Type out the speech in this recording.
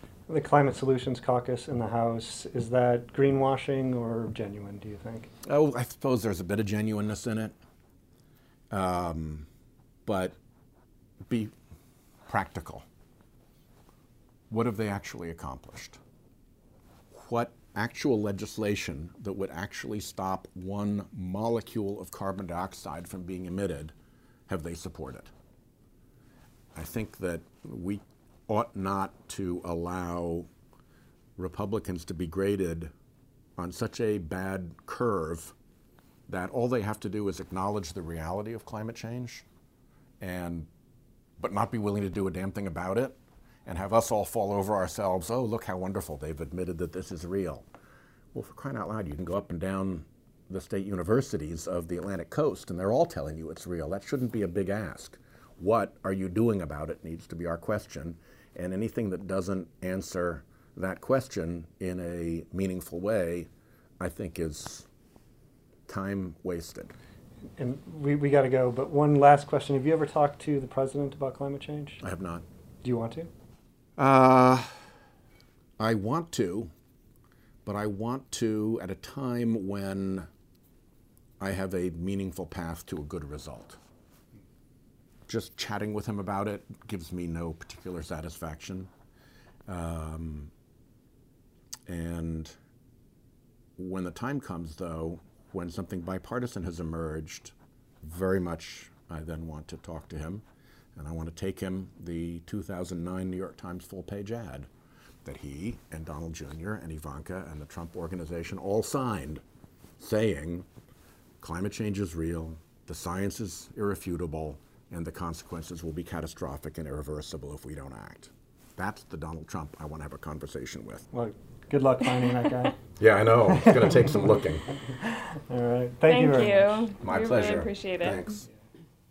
The Climate Solutions Caucus in the House, is that greenwashing or genuine, do you think? Oh, I suppose there's a bit of genuineness in it. Um, but be practical. What have they actually accomplished? What actual legislation that would actually stop one molecule of carbon dioxide from being emitted have they supported? I think that we ought not to allow Republicans to be graded on such a bad curve that all they have to do is acknowledge the reality of climate change and but not be willing to do a damn thing about it and have us all fall over ourselves oh look how wonderful they've admitted that this is real well for crying out loud you can go up and down the state universities of the Atlantic coast, and they're all telling you it's real. That shouldn't be a big ask. What are you doing about it needs to be our question. And anything that doesn't answer that question in a meaningful way, I think is time wasted. And we, we got to go, but one last question. Have you ever talked to the president about climate change? I have not. Do you want to? Uh, I want to, but I want to at a time when I have a meaningful path to a good result. Just chatting with him about it gives me no particular satisfaction. Um, and when the time comes, though, when something bipartisan has emerged, very much I then want to talk to him. And I want to take him the 2009 New York Times full page ad that he and Donald Jr. and Ivanka and the Trump organization all signed saying climate change is real, the science is irrefutable, and the consequences will be catastrophic and irreversible if we don't act. That's the Donald Trump I want to have a conversation with. Well, good luck finding that guy. Yeah, I know. It's going to take some looking. All right. Thank, you very much. we My really pleasure. appreciate it. Thanks.